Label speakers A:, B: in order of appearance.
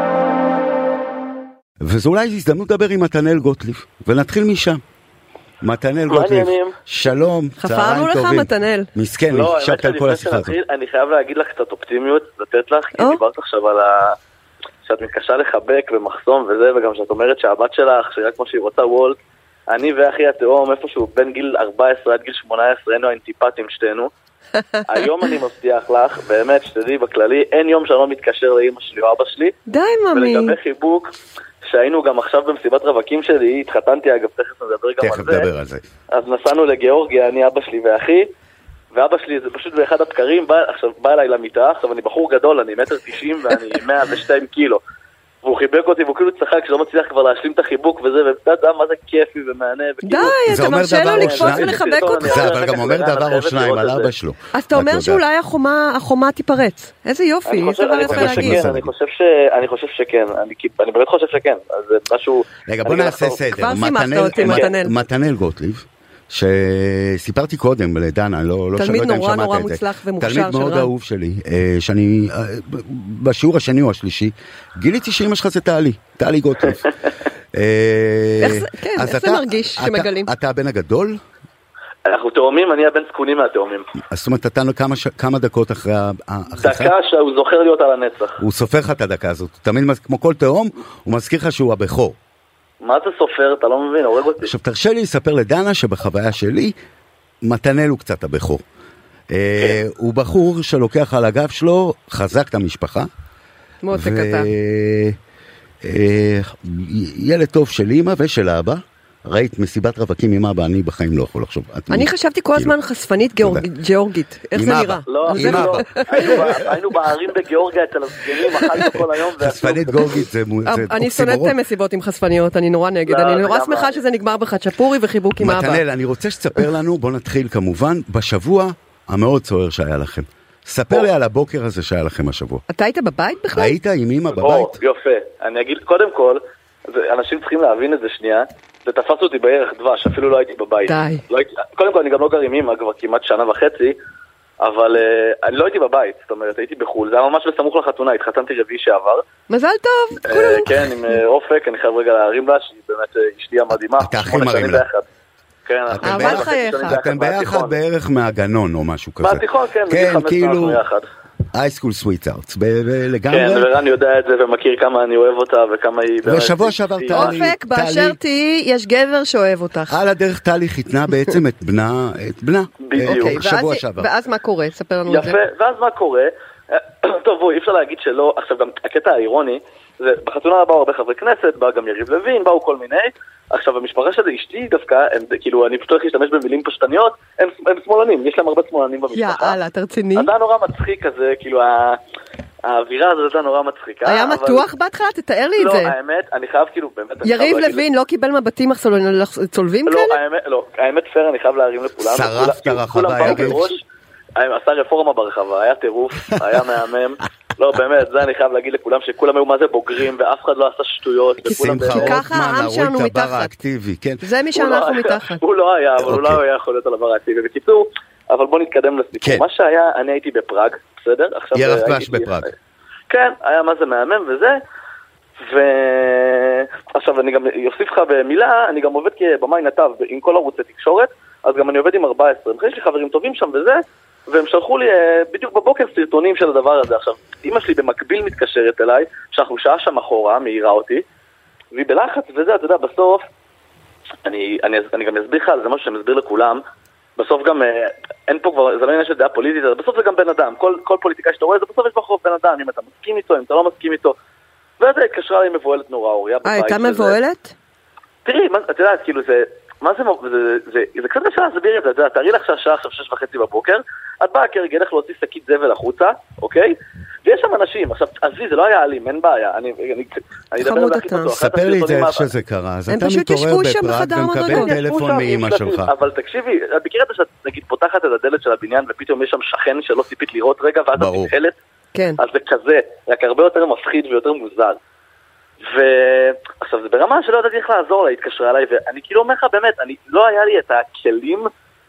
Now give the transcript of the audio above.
A: וזו אולי הזדמנות לדבר עם מתנאל גוטליב, ונתחיל משם. מתנאל
B: מה
A: גוטליב,
B: העניינים?
A: שלום, צהריים
C: חפרנו לך,
A: טובים.
C: מתנאל.
A: מסכן,
B: לא, האמת
A: ישבת כן, על
B: שאני
A: כל
B: לפני
A: השיחה הזאת.
B: שנתחיל, אני חייב להגיד לך קצת אופטימיות, לתת לך, כי
C: או.
B: דיברת עכשיו על ה... שאת מתקשה לחבק במחסום וזה, וגם שאת אומרת שהבת שלך, שרק כמו שהיא רוצה וולט, אני ואחי התאום, איפשהו בין גיל 14 עד גיל 18, היינו האינטיפטים שתינו. היום אני מבטיח לך, באמת, שתדעי בכללי, אין יום שאני לא מתקשר לאימא שלי או אבא שלי,
C: די, ממי.
B: ולגבי חיבוק, שהיינו גם עכשיו במסיבת רווקים שלי, התחתנתי אגב, תכף נדבר גם
A: תכף
B: על זה.
A: נדבר על זה.
B: אז נסענו לגיאורגיה, אני, אבא שלי ואחי, ואבא שלי זה פשוט באחד הבקרים, בא, עכשיו בא אליי למיטה, עכשיו אני בחור גדול, אני מטר תשעים ואני מאה ושתיים קילו. והוא חיבק אותי והוא כאילו צחק שלא מצליח כבר להשלים את החיבוק וזה, ואתה יודע מה זה כיפי ומהנה,
C: די,
B: וכאילו...
A: זה
C: אתה
A: אומר
C: מרשה
A: דבר
C: לו
A: או
C: לקפוץ
A: שניים.
C: ולחבק
B: סרטון,
C: אותך?
A: זה
B: אני אחר
A: אבל
B: כך
A: גם אומר
B: לדבר,
A: דבר או
B: חייבת
A: שניים
B: לראות
A: על
B: את
A: אבא
B: זה.
A: שלו.
C: אז אתה
A: רק
C: אומר
A: יודע.
C: שאולי החומה, החומה תיפרץ. איזה יופי,
B: אני
C: איזה
B: חושב,
C: דבר
A: זה
B: אני
C: יפה
A: מה
B: חושב
A: שאני
C: להגיד.
B: שכן, אני חושב ש- אני חושב שכן, אני כי- אני באמת חושב שכן, אז זה משהו...
A: רגע,
B: אני
A: בוא
B: גם
A: נעשה
B: אחזור.
A: סדר.
C: כבר סימכת
A: מתנאל- אה,
C: אותי,
A: מת-
C: מתנאל.
A: מתנאל גוטליב, שסיפרתי קודם לדנה, לא לא
C: תלמיד
A: שאני לא יודע אם
C: נורא
A: שמעת
C: נורא
A: את זה.
C: מוצלח ומוכשר
A: תלמיד
C: של
A: מאוד
C: רן.
A: אהוב שלי, אה, שאני אה, ב- בשיעור השני או השלישי, גיליתי שאימא שלך זה טלי, טלי גוטליב. אה,
C: איך זה- כן,
A: אז
C: איך זה
A: אתה-
C: מרגיש
A: אתה-
C: שמגלים?
A: אתה הבן הגדול?
B: אנחנו תאומים, אני הבן זקונים מהתאומים.
A: אז זאת אומרת, אתה כמה ש- כמה דקות אחרי ה- אחרי זה?
B: דקה שהוא זוכר להיות על הנצח.
A: הוא סופר לך את הדקה הזאת, הוא תמיד מז- כמו כל תהום, הוא מזכיר לך שהוא הבכור.
B: מה זה סופר? אתה לא מבין, הורג אותי.
A: עכשיו תרשה לי לספר לדנה שבחוויה שלי, מתנאל הוא קצת הבכור. אה, הוא בחור שלוקח על הגב שלו, חזק את המשפחה.
C: מותק אתה.
A: אה, ילד טוב של אימא ושל אבא. ראית מסיבת רווקים עם אבא, אני בחיים לא יכול לחשוב. את-
C: אני חשבתי כל
A: כאילו,
C: הזמן חשפנית גיאורג- גיאורגית. איך
A: עם
C: זה
A: אבא.
C: נראה?
B: לא,
C: זה
B: אפילו לא. היינו ב- היינו בערים בגיאורגיה אצל הזקנים, אכלנו כל היום. ואכלו-
A: חשפנית גורגית זה מו- זה
C: אה, אני שונאת
A: אוקסימורון.
C: מסיבות עם חשפניות, אני נורא נגד.
B: לא,
C: אני נורא
B: למה?
C: שמחה שזה נגמר בחצ'פורי וחיבוק עם אבא.
A: מתנאל, אני רוצה שתספר לנו, בוא נתחיל כמובן, בשבוע המאוד סוער שהיה לכם. ספר
B: בוא.
A: לי על הבוקר הזה שהיה לכם השבוע.
C: אתה היית בבית בכלל?
A: היית עם אימא
B: או,
A: בבית?
B: יפה. אני אגיד, קודם כל, זה- אנשים צריכים להבין את זה שנייה. זה תפס אותי בירח דבש, אפילו לא הייתי בבית.
C: די.
B: לא הייתי- קודם כל, אני גם לא גר עם אמא כבר כמעט שנה וחצי, אבל אה, אני לא הייתי בבית, זאת אומרת, הייתי בחו"ל. זה היה ממש בסמוך לחתונה, התחתנתי רביעי שעבר.
C: מזל טוב,
B: אה,
C: כולנו.
B: כן, עם אה, אופק, אני חייב רגע להרים לה, שהיא באמת אה, אשתי המדהימה.
A: אתה הכי
B: שמונה
A: מרים
B: שנים
A: לה.
B: ביחד. כן, אנחנו
A: אתם
C: אה,
B: שמונה
A: ביחד?
B: וחצי שנים
C: אתם
A: אתם ביחד
B: מהתיכון.
A: בערך מהגנון או משהו כזה.
B: מהתיכון, כן, בגיל
A: כן,
B: 15
A: כאילו,
B: אנחנו ביחד.
A: אייסקול סוויטארטס,
B: כן,
A: לגמרי.
B: ורן יודע את זה ומכיר כמה אני אוהב אותה וכמה היא... באמת-
A: ושבוע שעבר
B: היא-
A: טלי- אני-
C: אופק, באשר
A: טלי-
C: תהיי, יש גבר שאוהב אותך.
A: על הדרך טלי חיתנה בעצם את בנה, את בנה.
B: בדיוק.
A: אה,
C: אוקיי, ואז-
A: שבוע שעבר.
C: ואז מה קורה? ספר לנו את זה.
B: יפה, ואז מה קורה? טוב, בואי, אי אפשר להגיד שלא, עכשיו גם הקטע האירוני, זה בחתונה באו הרבה חברי כנסת, בא גם יריב לוין, באו כל מיני, עכשיו המשפחה של אשתי דווקא, הם, כאילו, אני פשוט הולך להשתמש במילים פשטניות, הם, הם שמאלנים, יש להם הרבה שמאלנים
C: יא
B: במשפחה.
C: אללה, אתה רציני?
B: אז זה היה נורא מצחיק כזה, כאילו, ה- האווירה הזאת הייתה נורא מצחיקה.
C: היה
B: אבל-
C: מתוח בהתחלה? תתאר לי את
B: לא,
C: זה.
B: האמת, אני חייב כאילו, באמת, אני
C: יריב
B: חייב להגיד-
C: לוין לא קיבל מבטים אך צולבים
B: לא,
C: כאלה?
B: האמת, לא, האמת פייר, אני חייב להרים לכולם.
A: שרפת
B: כולם-
A: רחבה,
B: כולם באו
A: יריב.
B: בראש, אה, עשה רפורמה ברחבה, היה טירוף, היה מהמם. לא, באמת, זה אני חייב להגיד לכולם, שכולם היו מה זה בוגרים, ואף אחד לא עשה שטויות, וכולם
A: שמחה
C: ככה
A: רוטמן,
C: העם
A: הרואים
C: שלנו
A: את הבר
C: מתחת.
A: האקטיבי, כן.
C: זה מי
B: הוא לא
C: שאנחנו
B: היה-
C: מתחת.
B: הוא לא היה, אבל הוא לא
A: אוקיי.
B: היה יכול להיות על עבר העתיד. בקיצור, אבל בוא נתקדם לסיפור.
A: כן.
B: מה שהיה, אני הייתי בפראג, בסדר? עכשיו,
A: ירח
B: אה,
A: דבש
B: הייתי-
A: בפראג.
B: כן, היה מה זה מהמם וזה. ועכשיו אני גם אוסיף לך במילה, אני גם עובד כבמאי נתב עם כל ערוצי תקשורת, אז גם אני עובד עם 14. יש לי חברים טובים שם וזה, והם שלחו לי אה, בדיוק בבוקר סרטונים של הדבר הזה. עכשיו, אימא שלי במקביל מתקשרת אליי, שאנחנו שעה שם אחורה, מעירה אותי, והיא בלחץ וזה, אתה יודע, בסוף, אני, אני, אני גם אסביר לך, זה משהו שאני מסביר לכולם, בסוף גם, אה, אין פה כבר, זה לא עניין של דעה פוליטית, אבל בסוף זה גם בן אדם, כל, כל פוליטיקאי שאתה רואה, זה בסוף יש בחוף בן אדם, אם אתה מסכים איתו, אם אתה לא מסכים איתו. ואז היא התקשרה אליי מבוהלת נורא, אוריה,
C: אה,
B: לא בבית.
C: הייתה
B: וזה-
C: מבוהלת?
B: תראי, מה- את יודעת, כאילו זה... מה זה, מ- זה, זה, זה, זה קצת קשה להסביר את זה, את יודעת, תארי לך שהשעה עכשיו שש וחצי בבוקר, את באה כרגלך להוציא שקית זבל החוצה, אוקיי? ויש שם אנשים, עכשיו, עזבי, זה לא היה אלים, אין בעיה, אני, אני, אני אדבר על
C: חמוד
B: זה הכי
C: אתה.
B: פתוח. אחד
A: ספר לי את זה
B: הסרטונים
A: איך
B: הבא-
A: שזה קרה, אז
C: הם
A: אתה
C: פשוט
A: מתעורר
C: ישבו שם
A: בפראג
C: בחדר
A: ומקבל
C: מדרגות.
A: טלפון
B: ישבו שם
A: מאימא
B: עם שלטים,
A: שלך.
B: אבל תקשיבי, את מכירה את זה שאת נגיד פותחת את הדלת של הבניין ופתאום יש שם שכן שלא ציפית לראות רגע ואז את
A: ברור.
B: נבהלת?
C: כן.
B: אז זה כזה, רק הרבה יותר מפחיד ויותר מוזר. ועכשיו זה ברמה שלא ידעתי איך לעזור לה, היא התקשרה אליי ואני כאילו אומר לך באמת, אני לא היה לי את הכלים